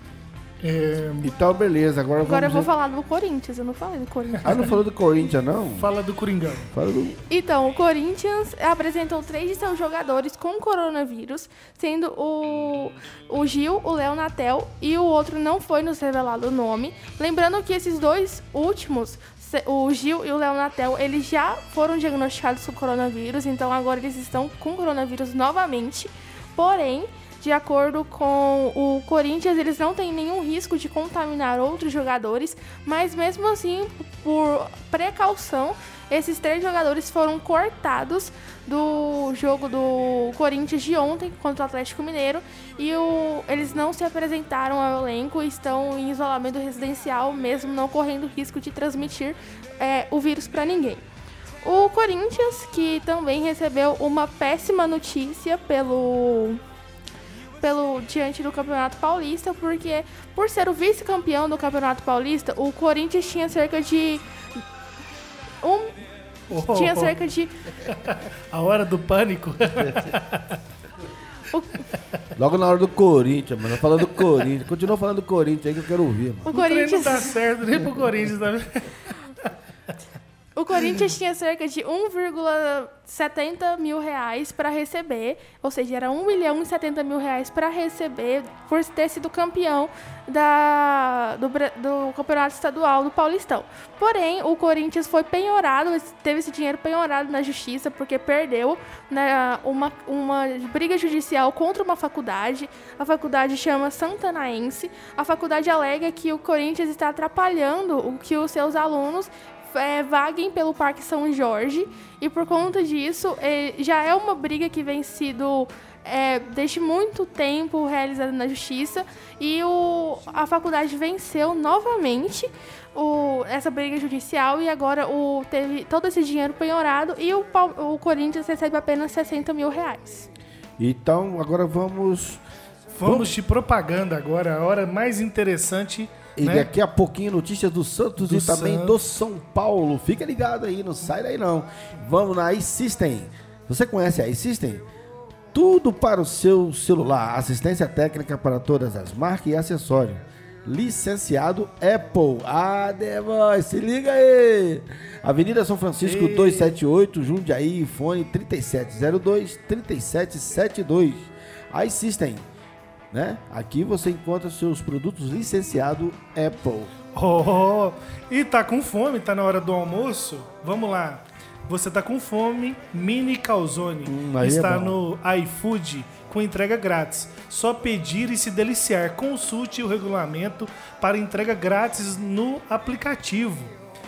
É, Então, beleza. Agora, Agora eu vou falar do Corinthians, eu não falei do Corinthians. Ah, não falou do Corinthians, não? fala do Coringão. Fala do. Então, o Corinthians apresentou três de seus jogadores com coronavírus, sendo o, o Gil, o Léo Natel e o outro não foi nos revelado o nome. Lembrando que esses dois últimos, o Gil e o Léo Natel, eles já foram diagnosticados com coronavírus, então agora eles estão com coronavírus novamente. Porém, de acordo com o Corinthians, eles não têm nenhum risco de contaminar outros jogadores, mas mesmo assim, por precaução, esses três jogadores foram cortados do jogo do Corinthians de ontem contra o Atlético Mineiro e o- eles não se apresentaram ao elenco e estão em isolamento residencial, mesmo não correndo risco de transmitir é, o vírus para ninguém. O Corinthians, que também recebeu uma péssima notícia pelo pelo diante do Campeonato Paulista, porque por ser o vice-campeão do Campeonato Paulista, o Corinthians tinha cerca de um Oh, tinha oh, cerca de A hora do pânico. Logo na hora do Corinthians, mano. Falando do Corinthians. Continua falando do Corinthians aí que eu quero ouvir, mano. O O trem não Corinthians, tá certo nem pro Corinthians também. O Corinthians tinha cerca de 1,70 mil reais para receber, ou seja, era 1 milhão e 70 mil reais para receber por ter sido campeão da, do, do campeonato estadual do Paulistão. Porém, o Corinthians foi penhorado, teve esse dinheiro penhorado na justiça porque perdeu né, uma, uma briga judicial contra uma faculdade. A faculdade chama Santanaense. A faculdade alega que o Corinthians está atrapalhando o que os seus alunos é, vaguem pelo Parque São Jorge e por conta disso eh, já é uma briga que vem sido é, desde muito tempo realizada na justiça e o, a faculdade venceu novamente o, essa briga judicial e agora o, teve todo esse dinheiro penhorado e o, o Corinthians recebe apenas 60 mil reais. Então, agora vamos. Vamos de propaganda agora, a hora mais interessante. E né? daqui a pouquinho notícias do Santos Do e também Santos. do São Paulo. Fica ligado aí, não sai daí não. Vamos na iSystem. Você conhece a iSystem? Tudo para o seu celular. Assistência técnica para todas as marcas e acessórios. Licenciado Apple. Ah, demais, se liga aí. Avenida São Francisco Ei. 278, Jundiaí, fone 3702 3772. iSystem né? Aqui você encontra seus produtos licenciado Apple. Oh, e tá com fome, tá na hora do almoço? Vamos lá. Você tá com fome, Mini Calzone. Hum, é Está bom. no iFood com entrega grátis. Só pedir e se deliciar. Consulte o regulamento para entrega grátis no aplicativo.